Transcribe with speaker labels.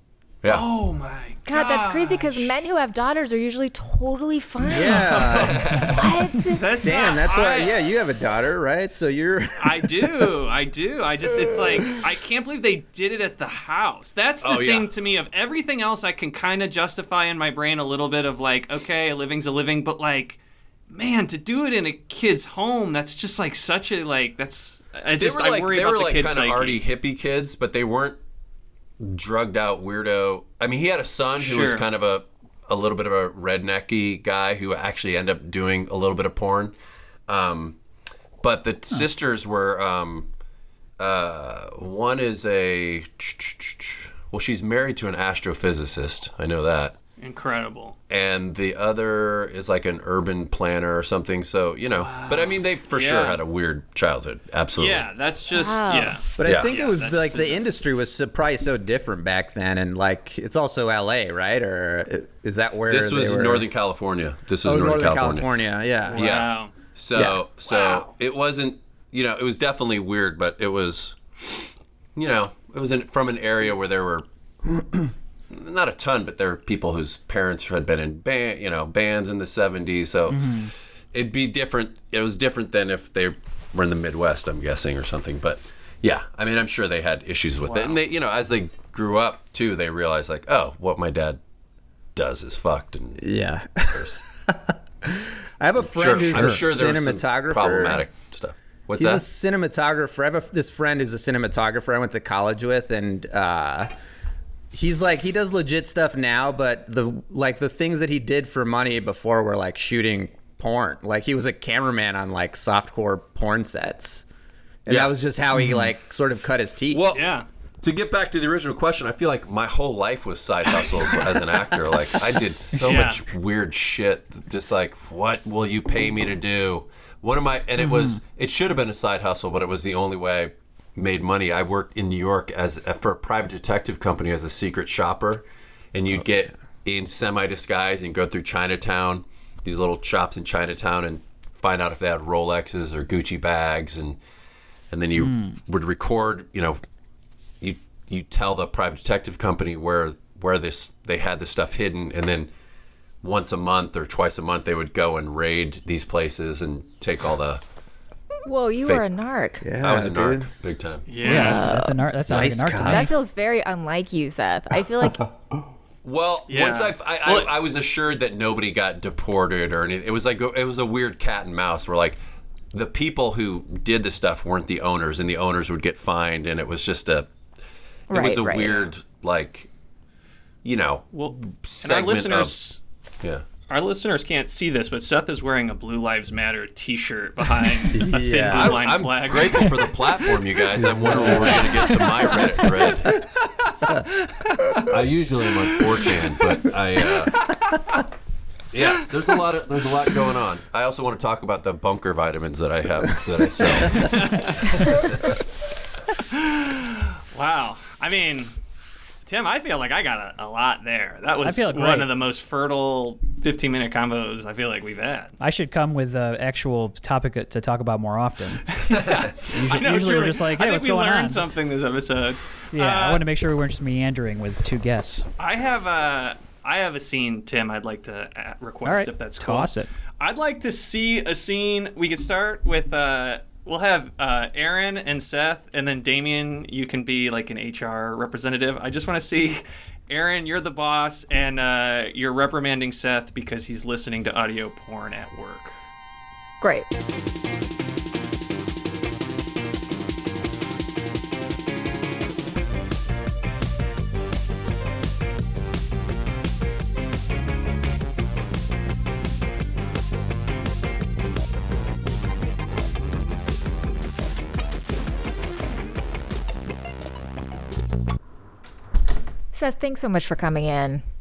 Speaker 1: yeah.
Speaker 2: Oh my
Speaker 3: God, that's crazy because men who have daughters are usually totally fine.
Speaker 4: Yeah,
Speaker 3: What?
Speaker 2: That's
Speaker 4: damn.
Speaker 2: not-
Speaker 4: That's why.
Speaker 2: I-
Speaker 4: Yeah, you have a daughter, right? So you're.
Speaker 2: I do. I do. I just, it's like, I can't believe they did it at the house. That's the
Speaker 1: Oh, yeah.
Speaker 2: thing to me of everything else I can kind of justify in my brain a little bit of like, okay, a living's a living, but like, man, to do it in a kid's home, that's just like such a, like, that's, I
Speaker 1: they
Speaker 2: just,
Speaker 1: were
Speaker 2: I
Speaker 1: like
Speaker 2: worry
Speaker 1: they
Speaker 2: about
Speaker 1: were
Speaker 2: the
Speaker 1: like
Speaker 2: kid's
Speaker 1: kind of
Speaker 2: psyche.
Speaker 1: arty hippie kids, but they weren't drugged out weirdo. I mean, he had a son who was
Speaker 2: Sure.
Speaker 1: kind of a a little bit of a rednecky guy who actually ended up doing a little bit of porn. Um, but the sisters were um, uh, one is a well, she's married to an astrophysicist. I know that.
Speaker 2: Incredible.
Speaker 1: and the other is like an urban planner or something. So you know, but I mean, they for sure
Speaker 2: Yeah.
Speaker 1: had a weird childhood. Absolutely.
Speaker 2: Yeah, that's just
Speaker 3: Wow.
Speaker 2: yeah.
Speaker 4: But I
Speaker 1: Yeah.
Speaker 4: think
Speaker 2: Yeah,
Speaker 4: it was
Speaker 2: that's
Speaker 4: like the industry was so, probably so different back then, and like it's also L.A. right, or is that where
Speaker 1: This
Speaker 4: they
Speaker 1: was
Speaker 4: were-
Speaker 1: Northern California. This was
Speaker 4: Oh,
Speaker 1: Northern, California.
Speaker 4: yeah.
Speaker 1: Yeah.
Speaker 2: Wow.
Speaker 1: So
Speaker 4: Yeah.
Speaker 1: so
Speaker 2: Wow.
Speaker 1: it wasn't you know it was definitely weird, but it was you know it was in, from an area where there were not a ton, but there were people whose parents had been in band you know bands in the '70s. So
Speaker 2: Mm-hmm.
Speaker 1: it'd be different. It was different than if they were in the Midwest, I'm guessing, or something. But yeah, I mean, I'm sure they had issues with it, and they you know as they grew up too, they realized like oh, what my dad does is fucked and
Speaker 4: Yeah.
Speaker 1: there's
Speaker 4: I have a
Speaker 1: Sure,
Speaker 4: friend who's
Speaker 1: I'm
Speaker 4: a
Speaker 1: sure there's some
Speaker 4: cinematographer.
Speaker 1: problematic stuff. What's
Speaker 4: He's
Speaker 1: that?
Speaker 4: a cinematographer. I have a, this friend who's a cinematographer I went to college with, and uh, he's like he does legit stuff now, but the like the things that he did for money before were like shooting porn. Like he was a cameraman on like softcore porn sets, and
Speaker 1: Yeah. Mm-hmm.
Speaker 4: that was just how he like sort of cut his teeth.
Speaker 1: Well,
Speaker 2: Yeah.
Speaker 1: to get back to the original question, I feel like my whole life was side hustles as an actor. Like I did so
Speaker 2: Yeah.
Speaker 1: much weird shit. Just like, what will you pay me to do? One of my
Speaker 2: Mm-hmm.
Speaker 1: and it was it should have been a side hustle, but it was the only way I made money. I worked in New York as for a private detective company as a secret shopper, and
Speaker 2: Oh,
Speaker 1: you'd get in semi disguise and go through Chinatown, these little shops in Chinatown, and find out if they had Rolexes or Gucci bags and and then you
Speaker 2: Hmm.
Speaker 1: would record you know you you tell the private detective company where where this they had this stuff hidden and then once a month or twice a month they would go and raid these places and take all the
Speaker 3: Whoa, you
Speaker 1: Fake-
Speaker 3: were a narc.
Speaker 1: I was a narc big time.
Speaker 2: Yeah.
Speaker 5: Yeah, that's, that's a nar- that sounds
Speaker 4: Nice
Speaker 5: like a narc to
Speaker 4: guy.
Speaker 5: me.
Speaker 3: That feels very unlike you, Seth. I feel like
Speaker 1: Well,
Speaker 2: Yeah.
Speaker 1: once I I, I
Speaker 2: Well-
Speaker 1: I was assured that nobody got deported or anything. It was like it was a weird cat and mouse where like the people who did the stuff weren't the owners and the owners would get fined and it was just a it
Speaker 3: Right,
Speaker 1: was a
Speaker 3: right.
Speaker 1: weird like you know
Speaker 2: Well, and our
Speaker 1: segment
Speaker 2: listeners
Speaker 1: of yeah.
Speaker 2: our listeners can't see this, but Seth is wearing a Blue Lives Matter T-shirt behind a thin
Speaker 4: Yeah.
Speaker 2: blue
Speaker 1: I'm,
Speaker 2: line
Speaker 1: I'm
Speaker 2: flag.
Speaker 1: grateful for the platform, you guys. I'm wondering when we're going to get to my Reddit thread. I usually am on 4chan, but I. Uh, yeah, there's a lot of there's a lot going on. I also want to talk about the bunker vitamins that I have that I sell.
Speaker 2: Wow. I mean, Tim, I feel like I got a, a lot there. That was
Speaker 5: feel
Speaker 2: one
Speaker 5: great.
Speaker 2: of the most fertile 15 minute combos I feel like we've had.
Speaker 5: I should come with uh, actual topic to talk about more often.
Speaker 2: I know,
Speaker 5: usually we're
Speaker 2: truly.
Speaker 5: just like,
Speaker 2: I
Speaker 5: "Hey,
Speaker 2: think
Speaker 5: what's
Speaker 2: we
Speaker 5: going
Speaker 2: learned
Speaker 5: on?"
Speaker 2: something this episode.
Speaker 5: Yeah, I
Speaker 2: Uh,
Speaker 5: want to make sure we weren't just meandering with two guests.
Speaker 2: I have a I have a scene, Tim. I'd like to uh, request
Speaker 5: All right,
Speaker 2: if that's cool.
Speaker 5: toss it.
Speaker 2: I'd like to see a scene. We could start with uh, we'll have uh, Aaron and Seth, and then Damien. You can be like an HR representative. I just want to see. Aaron, you're the boss, and uh, you're reprimanding Seth because he's listening to audio porn at work.
Speaker 3: great. Seth, thanks so much for coming in.